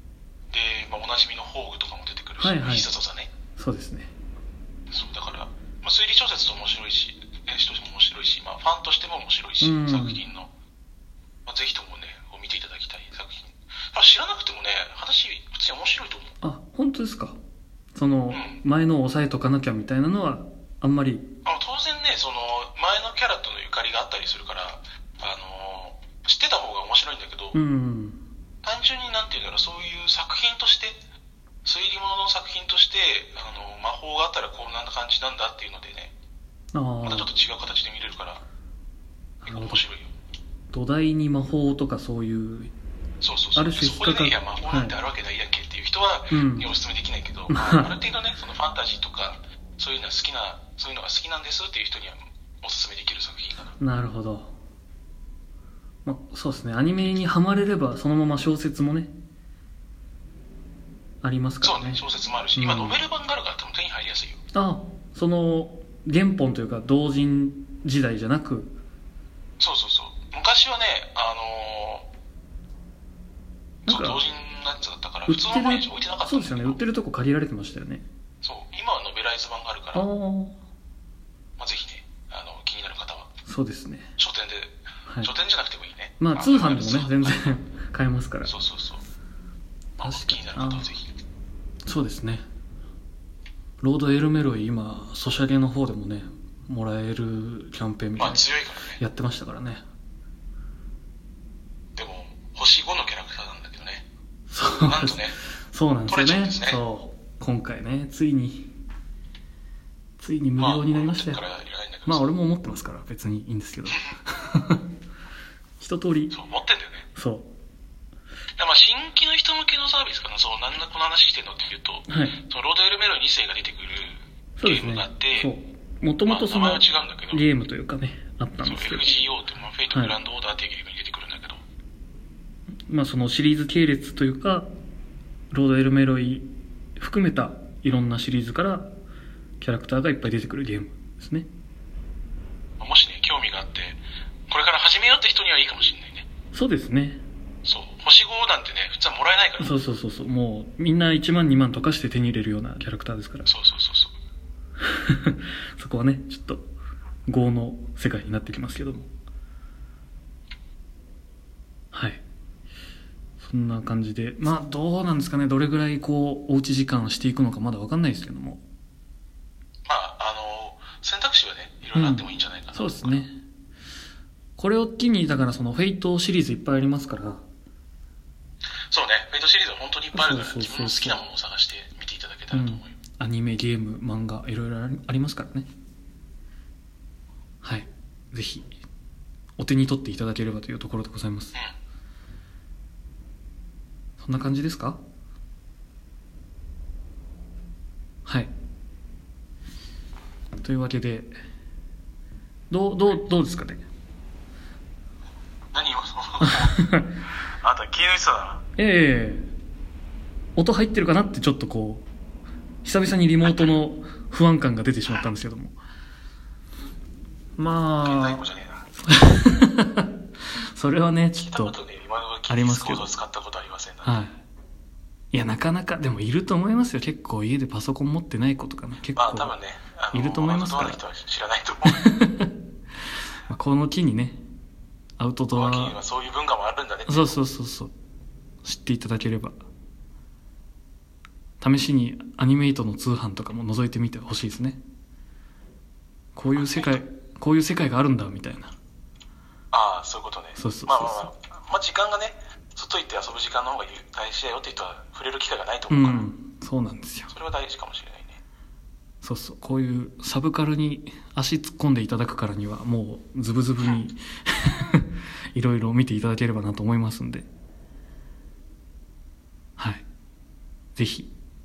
で、まあ、おなじみの宝具とかも出てくるし、はいはい必殺技ね。そうですねそう、だから、まあ、推理小説と面白いし、え、人としても面白いし、まあ、ファンとしても面白いし、うん作品の。まあ、ぜひともね、こう見ていただきたい作品。あ知らなくてもね、話、普通に面白いと思あう。本当ですかそのうん前のを押さえとかなきゃみたいなのはあんまりあの当然ねその前のキャラとのゆかりがあったりするからあの知ってた方が面白いんだけど、うん単純になんていうんだろうそういう作品として推理物の作品としてあの魔法があったらこんな感じなんだっていうのでねあまたちょあっと違う形で見れるからな結る構ほ面ど白い土台よに魔法とかそういうそうそうそうある種そこで引ねいっやかかる魔法なんてあるわけないやんけっていう人は、うんにおすすめできない けど、まあまあ、ある程度ねそのファンタジーとかそういうのは好きなそういうのが好きなんですっていう人にはおすすめできる作品かななるほど、まあ、そうですねアニメにはまれればそのまま小説もねありますかそうらねね、小説もあるし、うん今、ノベル版があるから、多分手に入りやすいよ。あその原本というか同人時代じゃなくそうそうそう。昔はね、あのー、なんそう、か同人のやつだったから、売普って通るの本屋じゃ置いてなかったそんうですよね売ってるとこ借りられてましたよねそう、今はノベライズ版があるかあら、あまあ、ぜひね、あの、気になる方は、そうですね書店で、はい書店じゃなくてもいいね。まあ通販でも通ね全然 買えますからそうそうそう。まあ、確か気にになる方はぜひ。そうですねロードエルメロイ今ソシャゲの方でもねもらえるキャンペーンみたいまあ、なの強いからね。やってましたからねでも、星5のキャラクターなんだけどね。そうなんとね、そうなんですよ取れちゃうねんですねそう今回ねついについに無まあ、料になりましたよだからいらないんだけど、まあ俺も思ってますから別にいいんです けど一通りそう、持ってんだよね。そだからまあ新規の人向けのサービスかな、そうなんだこの話してんのっていうと、うはいそのロードエルメロ2世が出てくるそうでゲすームがあねって、そうもともとそまあ、の名前は違うんだけど、ゲームというかねあったんそでうすけど FGO って、まあ、フェイトグランドオーダーっていうゲームに出てくるんだけど、まあそのシリーズ系列というかロード・エル・メロイ含めたいろんなシリーズからキャラクターがいっぱい出てくるゲームですねまあもしね、興味があって、これから始めようって人にはいいかもしれないね。そうですねそう、星5なんてね、普通はもらえないから。そうそうそうそうもうみんな1万2万とかして手に入れるようなキャラクターですからそうそうそうそう。そこはねちょっと業の世界になってきますけどもはいそんな感じでまあどうなんですかねどれぐらいこうおうち時間をしていくのかまだ分かんないですけどもまあ、あの、選択肢はね、いろいろあってもいいんじゃないかな、そうですねこれを機にだからそのフェイトシリーズいっぱいありますからそうね、フェイトシリーズは本当にいっぱいあるから、そうそう自そうそう分の好きなものを探して見ていただけたらと思うよ。アニメゲーム漫画いろいろありますからねはいぜひお手に取っていただければというところでございますうんそんな感じですかはいというわけでどうどうどうですかね何今その あんた気抜いてたなええ音入ってるかなってちょっとこう久々にリモートの不安感が出てしまったんですけども現代ま語あ じゃねえなそれはねち聞いたょこっととね今のあキりリまスすコけーどドを使ったことありませんなはいいやなかなかでもいると思いますよ結構家でパソコン持ってない子とかね結まあ構、多分ねあのいると思いますからあのドアの人は知らないと思うまあこの機にねアウトド マキはアそういう文化もある んだねそうそうそうそう知っていただければ試しにアニメイトの通販とかも覗いてみてほしいですねこういう世界こういう世界があるんだみたいなああそういうことねそうそうそうそうまあまあまあ、まあ、時間がね外行って遊ぶ時間の方が大事だよって人は触れる機会がないとう思うから、んそうなんですよそれは大事かもしれないねそうそうこういうサブカルに足突っ込んでいただくからにはもうズブズブにいろいろ見ていただければなと思いますんではいぜひ